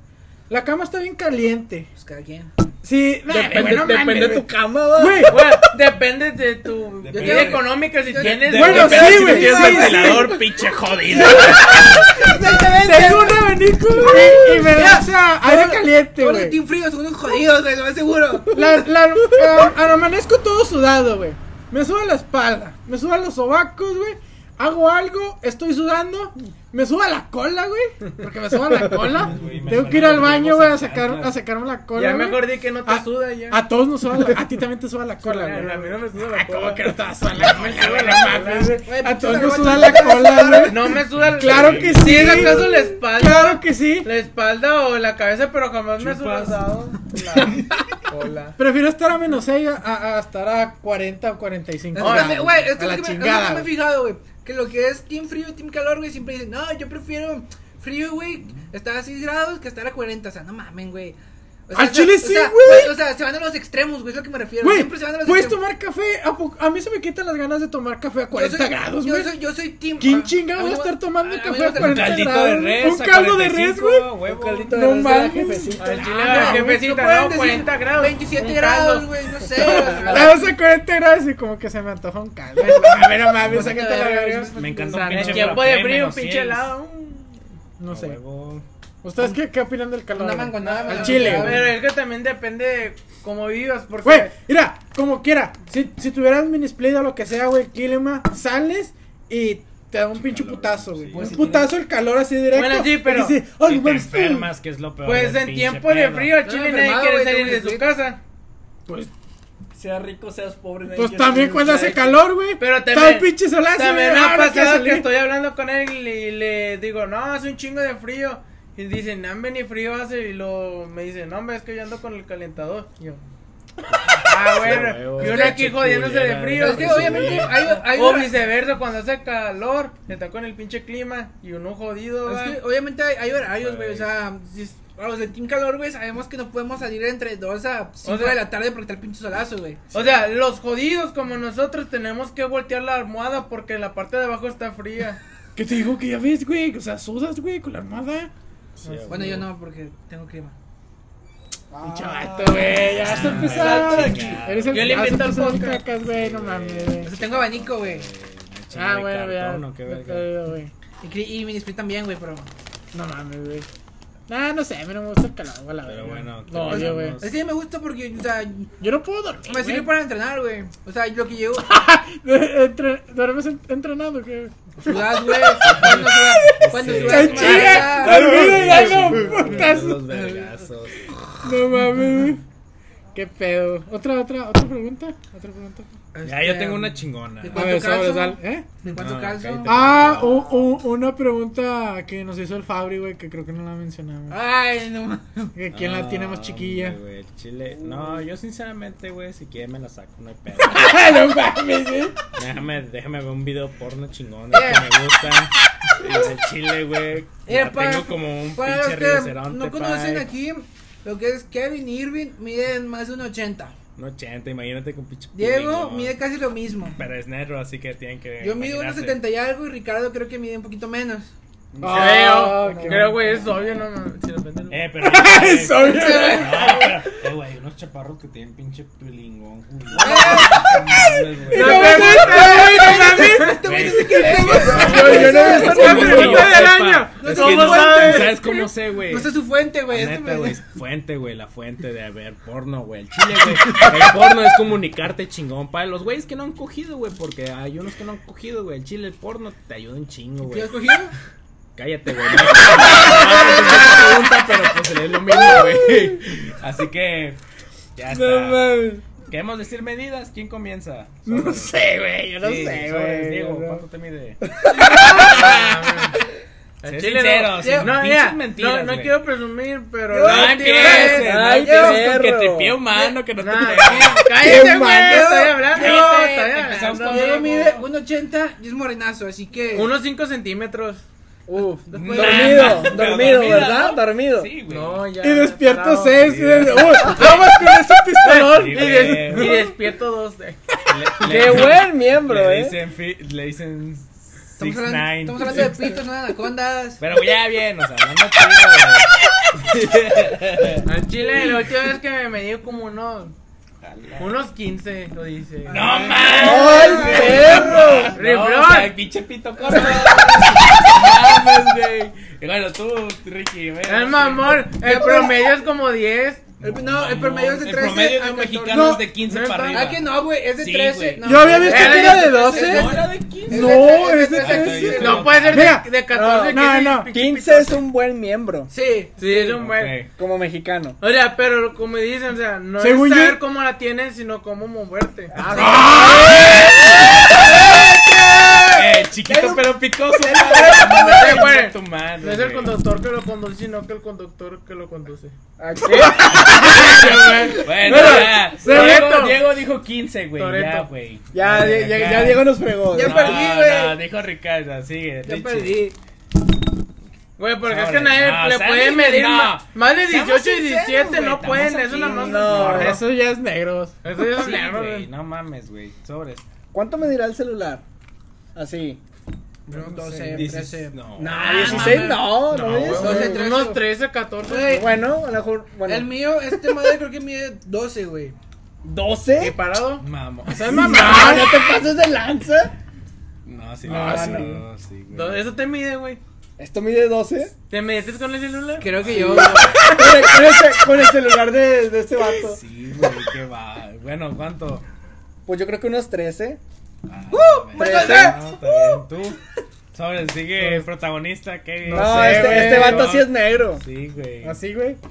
La cama está bien caliente. Pues cada quien. Este, Sí, nah, Depende, güey, no mames, depende de tu güey. cama, va. Güey, Güey, depende de tu Depende. vida económica si Yo- tienes. De- Bueno, de- pero sí, si güey, tienes sí, ventilador, pinche jodido. tengo un abanico, güey. Y me da o sea, aire caliente, Todos los güey. team fríos son unos jodidos, güey, lo más seguro. La, la, a- a- amanezco todo sudado, güey. Me suda la espalda, me sudan los sobacos, güey. Hago algo, estoy sudando, me suba la cola, güey. Porque me suba la cola. Güey, me Tengo que ir suena al que baño, tenemos güey, a acá, sacar, claro. a sacarme la cola. Ya güey. mejor di que no te Ah, suda ya. A todos nos suda la, a ti también te suda la cola, A mí güey. no me suda Ah, la ¿Cómo cola. que no te va a sudar la cola, güey? No mames, güey. A pinche todos nos vergüenza. suda la cola, güey. No me suda la Claro que sí. ¿Es acaso la espalda? Claro que sí. La espalda o la cabeza, pero jamás me ha Chupas. sudado. Hola. Prefiero estar a menos 6 a, a estar a 40 o 45. Ahora, grados, güey, esto a es la lo que me, es lo chingada. que me he fijado, güey. Que lo que es team frío y team calor, güey, siempre dicen, no, yo prefiero frío, güey, estar a 6 grados que estar a 40. O sea, no mamen, güey. O Al chile o sí, sea, güey. O sea, se van a los extremos, güey, es lo que me refiero. Güey, Siempre se van a los puedes extremos. tomar café. A, po- a mí se me quitan las ganas de tomar café a 40 yo soy, grados, yo güey. soy, yo soy team. ¿Quién ah, chingado a va a mí- estar tomando mí café no a se- 40 caldito grados? de res un a caldo de res, 45, güey. huevo. Un caldito no mames. Al chile, Ah, no, jefecita, no pueden no, decir 40 grados. 27 un grados, caldo. güey, no sé. Ah, o sea, 40 grados y como que se me antoja un caldo. A ver, no mames, sácate la verga. Me encanta O sea, un pinche en tiempo de frappé, frío, un menos pinche cien. helado. No A sé. huevo. ¿Ustedes qué, qué opinan del calor? Una güey? mangonada, Al güey. chile, A güey. Pero es que también depende de cómo vivas, porque... Güey, mira, como quiera, si, si tuvieras minisplit o lo que sea, güey, Kilema, sales y te da un pinche putazo, güey. un putazo el calor así directo. Bueno, sí, pero y dices, "Ay, no Si te mames, uh". enfermas, que es lo peor. Pues del en pinche tiempo de pedo. frío, al No, chile nadie enfermado, quiere güey, salir tengo de su que casa. Pues, Seas rico, seas pobre. nadie pues quiere también vivir. cuando hace calor, güey. Pero está también- el pinche solazo, También güey, ha ah, no quiero pasado que salir. estoy hablando con él y le, y le digo, no, hace un chingo de frío. Y dicen, no, hombre, ni frío hace. Y lo, me dicen, no, hombre, es que yo ando con el calentador. Y yo, ah, bueno. huevo, Y uno aquí pinche jodiéndose de culera, frío. Pero es que obviamente hay, hay o una- viceversa, cuando hace calor, está con el pinche clima y uno jodido. Es va. que obviamente hay, hay horarios, güey. O sea, si es- a los de Team Calor, güey, sabemos que no podemos salir entre 2 a 5 sea- de la tarde porque está el pinche solazo, güey. O sea, los jodidos como nosotros tenemos que voltear la almohada porque la parte de abajo está fría. ¿Qué te digo que ya ves, güey? O sea, sudas, güey, con la armada. Bueno, yo no, porque tengo clima. Pinche vato, güey, Ah, ya vas a empezar. Eres el Yo le ya vas a invento al empezar con podcast. cacas, güey, no mames. güey. O sea, tengo abanico, güey. Ah, de bueno, Eh, cartón, ya. ¿o qué ya verga? te digo, güey. Y, cri- y mini split también, güey, pero. No mames, güey. Nah, no sé, a mí no me gusta el calor, güey, la Pero verga. bueno, no, odio, güey. terminamos. Es que me gusta porque, o sea, me Yo no puedo dormir. sirve güey. para entrenar, güey. O sea, lo que llevo. Entre, ¿Duermes en- entrenando? ¿Qué? Sudas, güey. Cuando sudas. Cuando Sí. sudas. En Chile, marca. dormido y ya no, Putas. putas. No mames, güey. ¿Qué pedo? ¿Otra, otra, otra pregunta? ¿Otra pregunta? Ya, yo tengo una chingona. Este, A ¿De cuánto ver, calzo? sobre sal. ¿Eh? ¿De No, cuánto calzo? cállate. Ah, u- u- una pregunta que nos hizo el Fabri, güey, que creo que no la Ah. mencionamos. Ay, no mames. Que ¿Quién la tiene más Ah, chiquilla? hombre, güey, el chile. No, yo sinceramente, güey, si quiere me la saco, no hay pedo. Ah, no mames, güey. déjame, déjame ver un video porno chingón de que me gusta. El chile, güey. Eh, la para- tengo como un Para los pinche que rinoceronte. no conocen pai. aquí, lo que es Kevin Irving mide más de un 80. Un 80, imagínate con pinche. Diego pingüino. mide casi lo mismo. Pero es negro, así que tienen que. Yo mido unos imaginarse. 70 y algo y Ricardo creo que mide un poquito menos. Ah, creo, qué creo, güey, es obvio, no mames. Si lo pendejo- Eh, pero. eh, Eso, güey. pero- eh, güey, unos chaparros que tienen pinche pilingón. culo. No No, me gusta, güey, no mames. Yo- yo no me gusta ¿Cómo la pregunta yo del sepa? año. Es que ¿Cómo no sabes? ¿Sabes cómo sé, güey? No sé su fuente, güey. La este neta, me- güey, fuente, güey, la fuente de haber porno, güey. El chile, güey. El porno es comunicarte chingón, para los güeyes que no han cogido, güey, porque hay unos que no han cogido, güey. El chile, el porno te ayuda un chingo, ¿Qué güey. has cogido? Cállate, güey. No, no, no, no, no, no, pregunta, pero pues es lo mismo, güey. Así que ya No está. mames. Queremos decir medidas, ¿quién comienza? No Sobres. sé, güey, yo no Sí, sé, sobres, güey. Diego, yo no- ¿cuánto te mide? Al Sé chile, sincero, no, sin no, pinches mira, mentiras, no, no güey. quiero presumir, pero. No la última empieces, vez- no Ay, empieces con que perro. te pío mano, que no te Nah, Qué Cállate, güey, malo. estoy hablando. estoy empezamos hablando. con Diego Diego. mide un 80 y es morenazo, así que. Unos 5 centímetros. Uf, Después- dormido, Pero dormido, dormida, ¿verdad? ¿no? Dormido. Sí, güey. No, ya. Y despierto parado. seis. Sí. y de- ¡Uy! ¡Vamos con ese pistolón! Sí, Y, güey. des- y despierto dos. de- Le- Qué le- buen miembro, le eh. dicen fi- le dicen estamos, six hablando, nine. estamos hablando de pitos, no de anacondas. Pero ya bien, o sea, hablando chido, Al chile, la última vez que me medí como unos. Unos 15, lo dice. güey. No mames. ¡Ay, perro! No, Riflón. o sea, el pinche pito corto. No mames, güey. Y bueno, tú, Ricky, güey. El mamón, el promedio es como 10. El- no, el promedio es de 13. El promedio de a un 14. mexicano No, es de 15 no para está- arriba. Ah, que no, güey, es de Sí, 13. güey. No, Yo Eh, había visto Era que de- era de No, 12. era de 15. No, es de Ah, está bien. 13. No puede ser de, de 14. No, que es no, el no. pinche 15 es un buen miembro, Sí. Sí, es un buen. Ok. como mexicano. O sea, pero como dicen, o sea, no Según es yo- Ah, saber cómo la tienes, sino cómo moverte. Eh, chiquito pero picoso. Sí, No güey. tu madre, No es el güey. conductor que lo conduce, sino que el conductor que lo conduce. Aquí. Bueno, Pero, ya. se Diego, reto. Diego dijo 15, güey. Ya, Toreto. güey. Ya, ya, ya, ya Diego nos fregó. Ya No, perdí, güey. No, dijo Ricardo, sigue. Ya Richie. perdí. Güey, porque es Sobre, que nadie no, le sean pueden libres, medir no. ma- más de Seamos 18 y sinceros, 17, güey, no estamos pueden, es aquí, una más. no, No, eso Eso ya es negros. eso ya es Sí, negro, güey, güey. no mames, güey. Sobres. ¿Cuánto me dirá el celular? Así. 12, Dices, 13. No. Ah, 16, no, no, No, me digas. Güey, doce, trece. Unos 13, 14. Güey, Bueno, a lo mejor, bueno. El mío, este madre creo que mide 12, güey. ¿Y ¿12? parado? Mamo. ¿Estás No, mamado? no te pases de lanza. No, sí, No, no, sí, no. no, sí, güey. No, Eso te mide, güey. ¿Esto mide 12? ¿Te metes con el celular? Creo que yo. Con el, con el ce- con el celular de, de este vato. Sí, güey, qué va. Bueno, ¿cuánto? Pues yo creo que unos 13. Ah, no, me está colgué. bien, no, está bien. Tú. Sobres, sigue el protagonista, Kevin. No, este, güey, este vato no. sí es negro. Sí, güey. Así, güey.